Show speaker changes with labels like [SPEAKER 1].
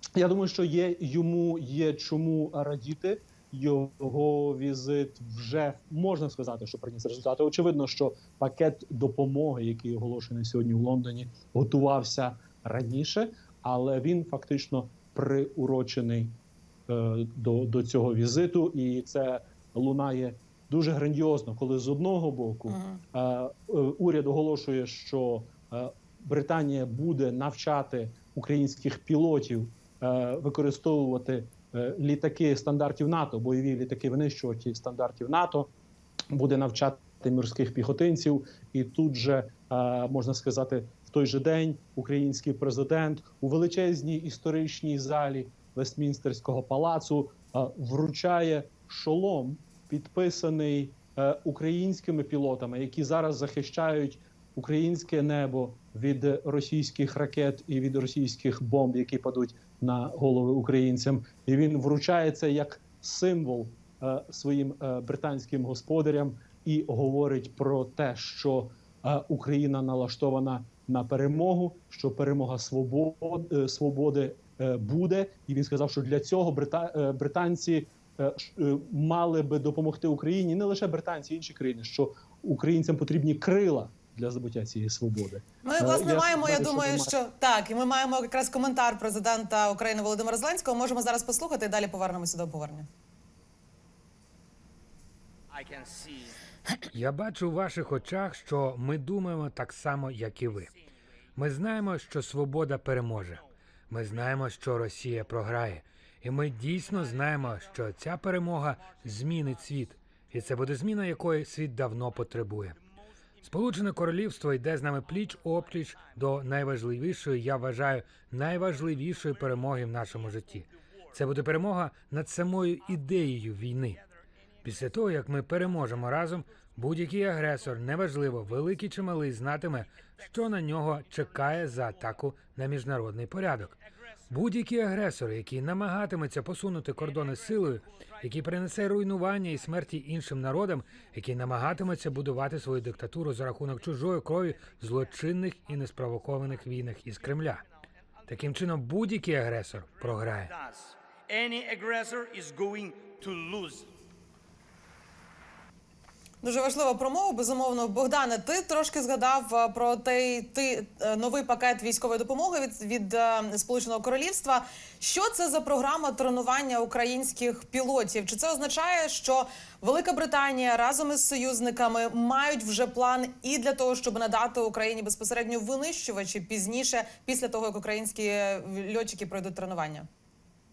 [SPEAKER 1] я думаю, що є йому є чому радіти. Його візит вже можна сказати, що приніс результати. Очевидно, що пакет допомоги, який оголошений сьогодні в Лондоні, готувався раніше, але він фактично приурочений е, до, до цього візиту, і це лунає дуже грандіозно, коли з одного боку е, е, уряд оголошує, що е, Британія буде навчати українських пілотів е, використовувати е, літаки стандартів НАТО, бойові літаки винищувачі стандартів НАТО, буде навчати морських піхотинців, і тут же е, можна сказати, в той же день український президент у величезній історичній залі Вестмінстерського палацу вручає шолом, підписаний українськими пілотами, які зараз захищають українське небо від російських ракет і від російських бомб, які падуть на голови українцям. І він вручає це як символ е, своїм е, британським господарям і говорить про те, що е, Україна налаштована на перемогу, що перемога свобод, е, свободи е, буде. І він сказав, що для цього брита, е, британці е, е, мали би допомогти Україні не лише британці, інші країни, що українцям потрібні крила для забуття цієї свободи.
[SPEAKER 2] Ми
[SPEAKER 1] Е,
[SPEAKER 2] власне
[SPEAKER 1] я
[SPEAKER 2] маємо. Я
[SPEAKER 1] що
[SPEAKER 2] думаю, що так, і ми маємо якраз коментар президента України Володимира Зеленського. Можемо зараз послухати і далі повернемося до обговорення.
[SPEAKER 3] I can see
[SPEAKER 4] Я бачу у ваших очах, що ми думаємо так само, як і ви. Ми знаємо, що свобода переможе. Ми знаємо, що Росія програє, і ми дійсно знаємо, що ця перемога змінить світ, і це буде зміна, якої світ давно потребує. Сполучене Королівство йде з нами пліч опліч до найважливішої, я вважаю, найважливішої перемоги в нашому житті. Це буде перемога над самою ідеєю війни. Після того, як ми переможемо разом, будь-який агресор, неважливо, великий чи малий, знатиме, що на нього чекає за атаку на міжнародний порядок. Будь-який агресори, які намагатиметься посунути кордони силою, які принесе руйнування і смерті іншим народам, які намагатиметься будувати свою диктатуру за рахунок чужої крові злочинних і неспровокованих війнах із Кремля. Таким чином, будь-який агресор програє.
[SPEAKER 2] Дуже важлива промова. Безумовно, Богдане, ти трошки згадав е, про той ти, е, новий пакет військової допомоги від, від е, Сполученого Королівства. Що це за програма тренування українських пілотів? Чи це означає, що Велика Британія разом із союзниками мають вже план і для того, щоб надати Україні безпосередньо винищувачі пізніше, після того як українські льотчики пройдуть тренування?